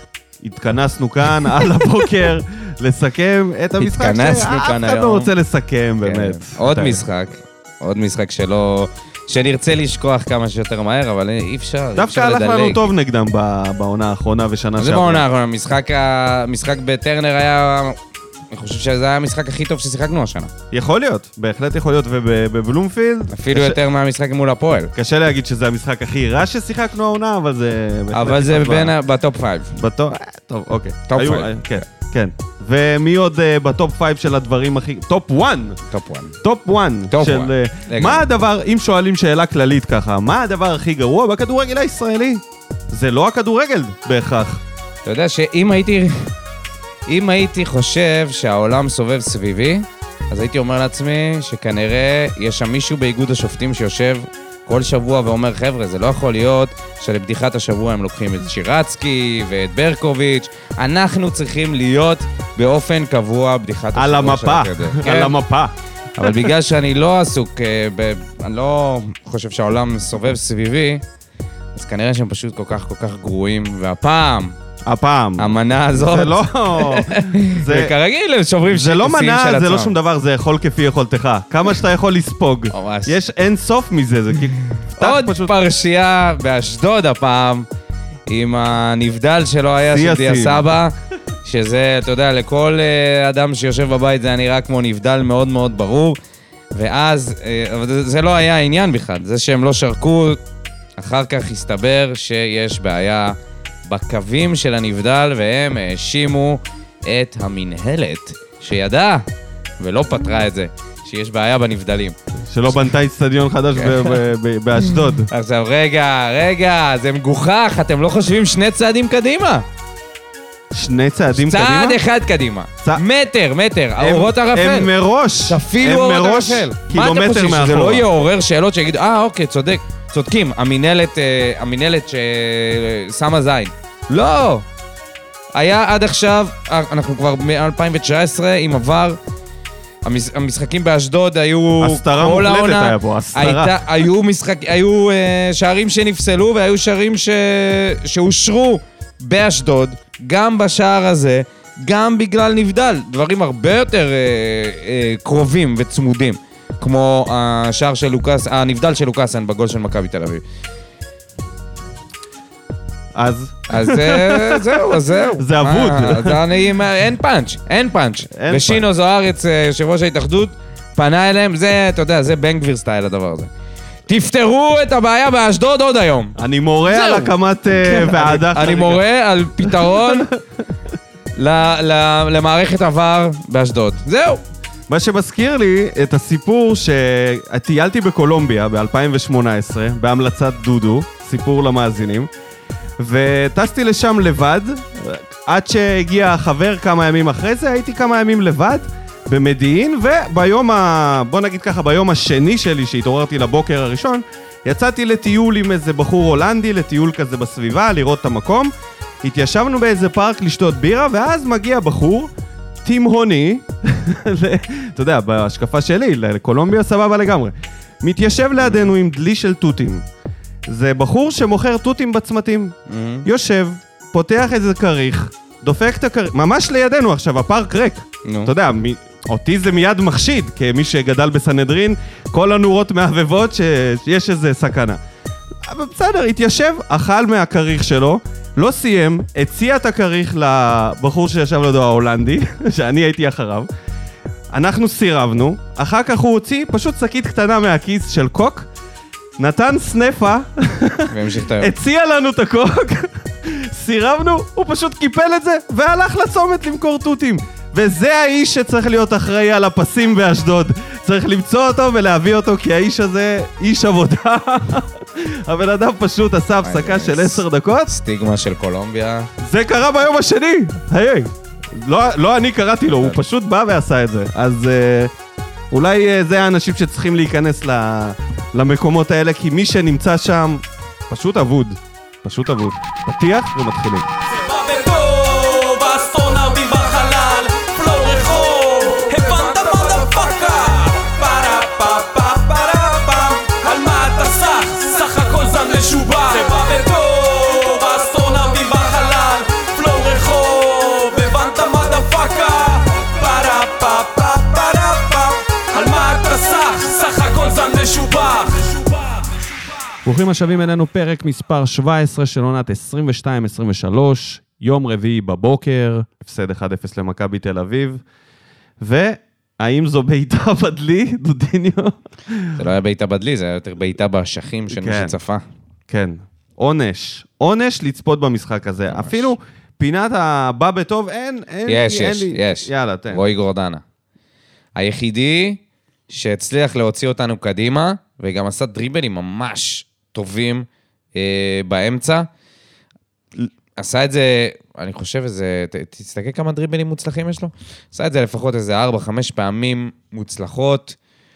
התכנסנו כאן על הבוקר לסכם את המשחק התכנסנו שאף כאן אחד לא היום. רוצה לסכם, באמת. כן. עוד משחק, עוד משחק שלא... שנרצה לשכוח כמה שיותר מהר, אבל אי אפשר, אי דווקא אפשר לדלג. הלך לנו טוב נגדם ב- בעונה האחרונה ושנה זה שעברה. בעונה האחרונה, המשחק ה- המשחק בטרנר היה... אני חושב שזה היה המשחק הכי טוב ששיחקנו השנה. יכול להיות, בהחלט יכול להיות, ובבלומפילד... אפילו יותר מהמשחק מול הפועל. קשה להגיד שזה המשחק הכי רע ששיחקנו העונה, אבל זה... בהחלט אבל זה משחק בין רע. ה... בטופ פייב. בטופ... אה, טוב, אוקיי. טופ היו- פייב. אה, כן, כן. ומי עוד אה, בטופ פייב של הדברים הכי... טופ וואן! טופ וואן. טופ וואן. טופ של... וואן, אה, לגמרי. מה הדבר, אם שואלים שאלה כללית ככה, מה הדבר הכי גרוע בכדורגל הישראלי? זה לא הכדורגל בהכרח. אתה יודע שאם הייתי... אם הייתי חושב שהעולם סובב סביבי, אז הייתי אומר לעצמי שכנראה יש שם מישהו באיגוד השופטים שיושב כל שבוע ואומר, חבר'ה, זה לא יכול להיות שלבדיחת השבוע הם לוקחים את שירצקי ואת ברקוביץ'. אנחנו צריכים להיות באופן קבוע בדיחת השבוע על המפה. של הכדור." על לא כן, המפה. אבל בגלל שאני לא עסוק, אה, ב... אני לא חושב שהעולם סובב סביבי, אז כנראה שהם פשוט כל כך כל כך גרועים, והפעם... הפעם. המנה הזאת. זה לא... זה- וכרגיל, הם שוברים זה לא שיאים של מנה, זה עצמם. לא שום דבר, זה אכול כפי יכולתך. כמה שאתה יכול לספוג. ממש. יש אין סוף מזה, זה כאילו... עוד פשוט- פרשייה באשדוד הפעם, עם הנבדל שלא היה שיא של השיאים. דיה סבא, שזה, אתה יודע, לכל אה, אדם שיושב בבית זה היה נראה כמו נבדל מאוד מאוד ברור. ואז, אה, אבל זה- זה לא היה העניין בכלל, זה שהם לא שרקו, אחר כך הסתבר שיש בעיה בקווים של הנבדל, והם האשימו את המינהלת, שידעה ולא פתרה את זה, שיש בעיה בנבדלים. שלא בנתה איצטדיון חדש ב- ב- ב- באשדוד. עכשיו, רגע, רגע, זה מגוחך, אתם לא חושבים שני צעדים קדימה? שני צעדים קדימה? צעד אחד קדימה. צע- מטר, מטר, הם- אורות הם ערפל. מראש, תפעילו הם אורות מראש ערפל. מה אתם קילומטר חושבים, שזה מאחורה. לא יעורר שאלות שיגידו, אה, אוקיי, צודק, צודקים, המינהלת, אה, המינהלת ששמה זין. לא! היה עד עכשיו, אה, אנחנו כבר מ-2019 עם עבר. המש- המשחקים באשדוד היו הסתרה כל מוחלטת העונה. היה פה, הסתרה. הייתה, היו, משחק, היו אה, שערים שנפסלו והיו שערים ש... שאושרו באשדוד, גם בשער הזה, גם בגלל נבדל. דברים הרבה יותר אה, אה, קרובים וצמודים, כמו השער של לוקאס, הנבדל של לוקאסן בגול של מכבי תל אביב. אז אז אה, זהו, אז זהו. זה אבוד. מה, אז אני- מה, אין פאנץ', אין פאנץ'. אין ושינו זוארץ, אה, יושב ראש ההתאחדות, פנה אליהם, זה, אתה יודע, זה בן גביר סטייל הדבר הזה. תפתרו את הבעיה באשדוד עוד היום. אני מורה על זהו. כן, הקמת אה, ועדה אני חריגה. מורה על פתרון ל- ל- למערכת עבר באשדוד. זהו. מה שמזכיר לי את הסיפור שטיילתי בקולומביה ב-2018, בהמלצת דודו, סיפור למאזינים, וטסתי לשם לבד, עד שהגיע החבר כמה ימים אחרי זה, הייתי כמה ימים לבד במדיעין, וביום ה... בוא נגיד ככה, ביום השני שלי, שהתעוררתי לבוקר הראשון, יצאתי לטיול עם איזה בחור הולנדי, לטיול כזה בסביבה, לראות את המקום. התיישבנו באיזה פארק לשתות בירה, ואז מגיע בחור תימהוני, ל- אתה יודע, בהשקפה שלי, לקולומביה סבבה לגמרי. מתיישב לידינו עם דלי של תותים. זה בחור שמוכר תותים בצמתים. יושב, פותח איזה כריך, דופק את הכריך, ממש לידינו עכשיו, הפארק ריק. נו. אתה יודע, מ- אותי זה מיד מחשיד, כמי שגדל בסנהדרין, כל הנורות מהבהבות ש- שיש איזה סכנה. אבל בסדר, התיישב, אכל מהכריך שלו, לא סיים, הציע את הכריך לבחור שישב לידו ההולנדי, שאני הייתי אחריו. אנחנו סירבנו, אחר כך הוא הוציא פשוט שקית קטנה מהכיס של קוק, נתן סנפה, והמשיך את היום. הציע לנו את הקוק, סירבנו, הוא פשוט קיפל את זה, והלך לצומת למכור תותים. וזה האיש שצריך להיות אחראי על הפסים באשדוד. צריך למצוא אותו ולהביא אותו, כי האיש הזה איש עבודה. הבן אדם פשוט עשה הפסקה אה, של אה, עשר דקות, סטיגמה של קולומביה. זה קרה ביום השני! היי! לא, לא אני קראתי לו, הוא פשוט בא ועשה את זה. אז אה, אולי אה, זה האנשים שצריכים להיכנס ל, למקומות האלה, כי מי שנמצא שם פשוט אבוד. פשוט אבוד. פתיח ומתחילים. בא בטוב, ברוכים השבים אלינו, פרק מספר 17 של עונת 22-23, יום רביעי בבוקר, הפסד 1-0 למכבי תל אביב. והאם זו בעיטה בדלי, דודיניו? זה לא היה בעיטה בדלי, זה היה יותר בעיטה באשכים של מי כן. שצפה. כן, עונש. עונש לצפות במשחק הזה. אפילו פינת הבא בטוב, אין, אין, יש, אין יש, לי. יש. יאללה, תן. רועי גורדנה. היחידי שהצליח להוציא אותנו קדימה, וגם עשה דריבלים ממש טובים אה, באמצע. עשה את זה, אני חושב איזה, ת, תסתכל כמה דריבלים מוצלחים יש לו. עשה את זה לפחות איזה 4-5 פעמים מוצלחות.